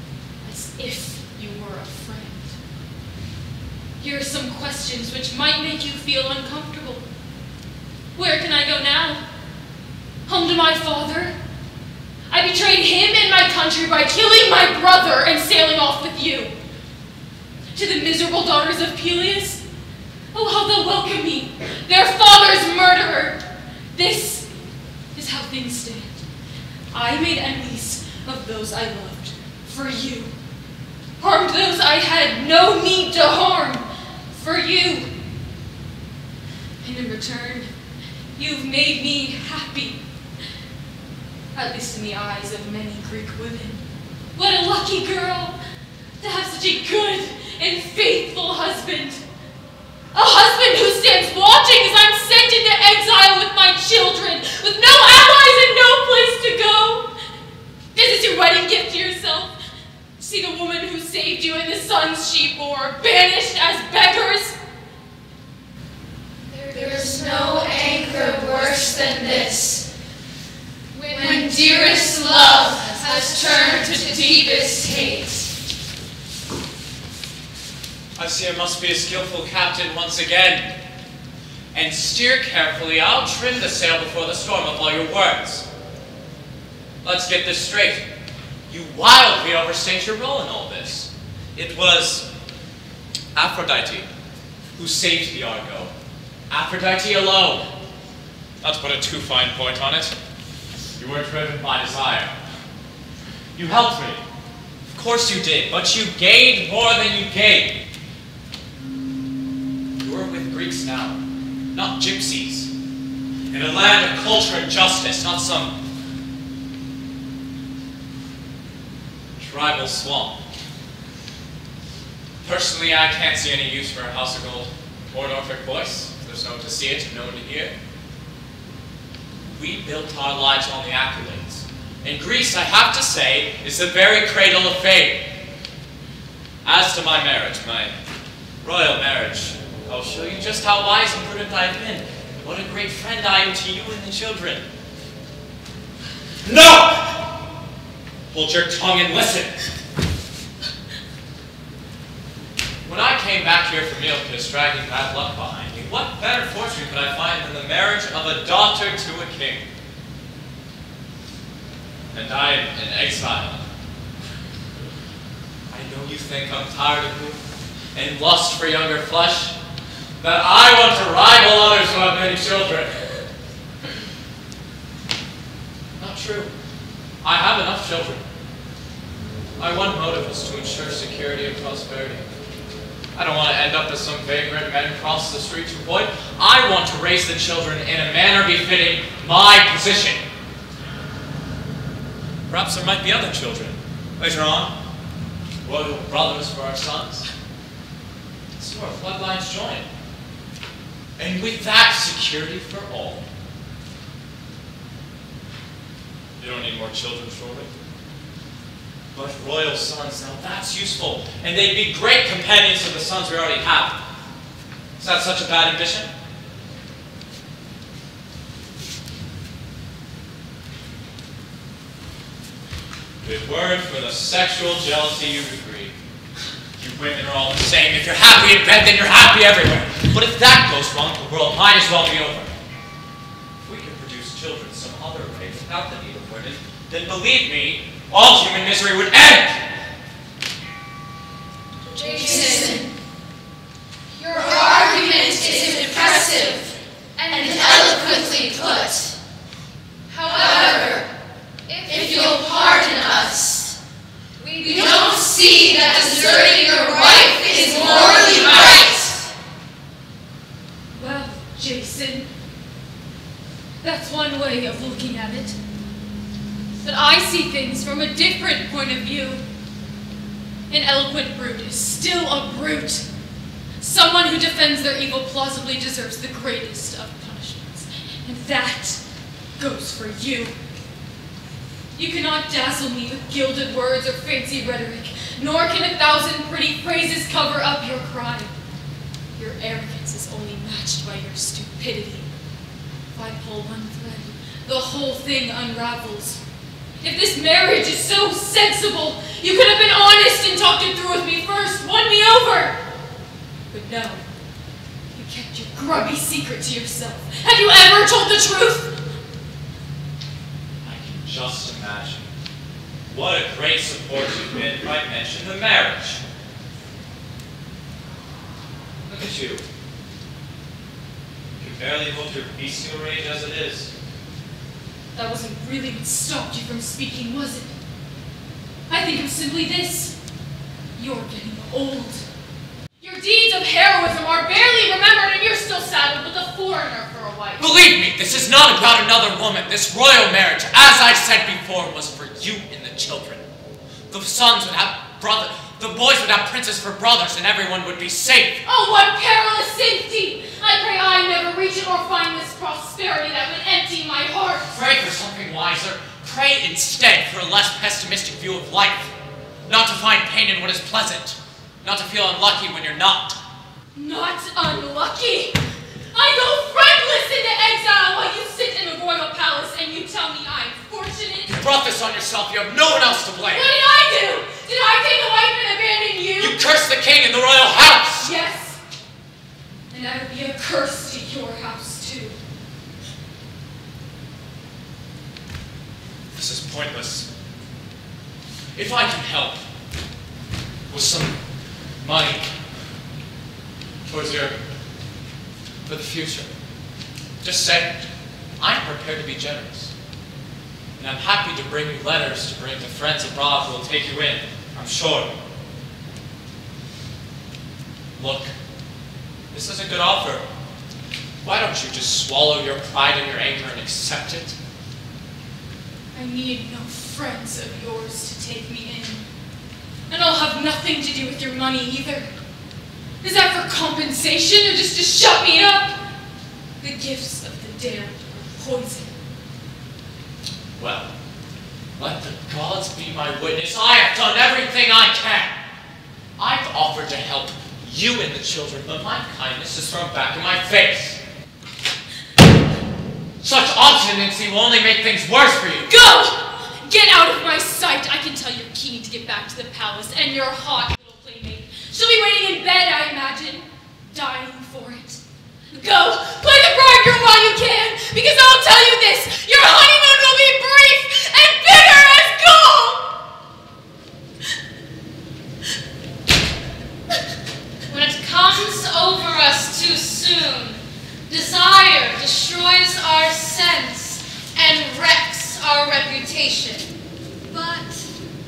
If you were a friend. Here are some questions which might make you feel uncomfortable. Where can I go now? Home to my father? I betrayed him and my country by killing my brother and sailing off with you. To the miserable daughters of Pelias? Oh, how they'll welcome me, their father's murderer. This is how things stand. I made enemies of those I loved for you. Harmed those I had no need to harm for you. And in return, you've made me happy. At least in the eyes of many Greek women. What a lucky girl to have such a good and faithful husband. A husband who stands watching as I'm sent into exile with my children, with no allies and no place to go. This is your wedding gift to yourself. See the woman who saved you and the sons she bore, banished as beggars. There's no anchor worse than this. When dearest love has turned to deepest hate. I see I must be a skillful captain once again. And steer carefully, I'll trim the sail before the storm of all your words. Let's get this straight. You wildly overstate your role in all this. It was Aphrodite who saved the Argo. Aphrodite alone. Not to put a too fine point on it. You were driven by desire. You helped me. Of course you did, but you gained more than you gave. You're with Greeks now, not gypsies. In a land of culture and justice, not some tribal swamp. Personally, I can't see any use for a house of gold or Orpheus' voice. There's no one to see it, no one to hear. We built our lives on the accolades. And Greece, I have to say, is the very cradle of fame. As to my marriage, my royal marriage, I'll show you just how wise and prudent I've been. What a great friend I am to you and the children. No! Hold your tongue and listen. When I came back here from Neopis, dragging bad luck behind me, what better fortune could I find than the marriage of a daughter to a king? And I am an exile. I know you think I'm tired of you and lust for younger flesh, that I want to rival others who have many children. Not true. I have enough children. My one motive is to ensure security and prosperity. I don't want to end up as some vagrant men cross the street to avoid. I want to raise the children in a manner befitting my position. Perhaps there might be other children later on. Royal brothers for our sons. So our bloodlines join. And with that, security for all. You don't need more children, surely? But royal sons, now that's useful. And they'd be great companions to the sons we already have. Is that such a bad ambition? Good word for the sexual jealousy you breed. You women are all the same. If you're happy in bed, then you're happy everywhere. But if that goes wrong, the world might as well be over. If we can produce children some other way without the need of women, then believe me, all human misery would end. Jason, your argument is impressive and eloquently put. However, if you'll pardon us, we don't see that deserting your wife is morally right. Well, Jason, that's one way of looking at it. But I see things from a different point of view. An eloquent brute is still a brute. Someone who defends their evil plausibly deserves the greatest of punishments. And that goes for you. You cannot dazzle me with gilded words or fancy rhetoric, nor can a thousand pretty phrases cover up your crime. Your arrogance is only matched by your stupidity. If I pull one thread, the whole thing unravels. If this marriage is so sensible, you could have been honest and talked it through with me first, won me over. But no, you kept your grubby secret to yourself. Have you ever told the truth? I can just imagine what a great support you've been if I mention the marriage. Look at you. You can barely hold your bestial rage as it is. That wasn't really what stopped you from speaking, was it? I think was simply this. You're getting old. Your deeds of heroism are barely remembered and you're still saddled with a foreigner for a wife. Believe me, this is not about another woman. This royal marriage, as I said before, was for you and the children. The sons would have brother, the boys would have princes for brothers, and everyone would be safe. Oh, what perilous safety! I pray I never reach it or find this prosperity that would empty my heart. Pray for something wiser. Pray instead for a less pessimistic view of life. Not to find pain in what is pleasant. Not to feel unlucky when you're not. Not unlucky! I go friendless into exile while you sit in the royal palace and you tell me I'm fortunate. You brought this on yourself. You have no one else to blame. What did I do? Did I take a wife and abandon you? You cursed the king and the royal house. Yes. And I will be a curse to your house too. This is pointless. If I can help with some money towards your for the future, just say I'm prepared to be generous. And I'm happy to bring you letters to bring to friends abroad who will take you in, I'm sure. Look, this is a good offer. Why don't you just swallow your pride and your anger and accept it? I need no friends of yours to take me in. And I'll have nothing to do with your money either. Is that for compensation or just to shut me up? The gifts of the damned are poison. Well, let the gods be my witness. I have done everything I can. I've offered to help you and the children, but my kindness is thrown back in my face. Such obstinacy will only make things worse for you. Go! Get out of my sight! I can tell you're keen to get back to the palace, and your hot. She'll be waiting in bed, I imagine, dying for it. Go! Play the bridegroom while you can, because I'll tell you this: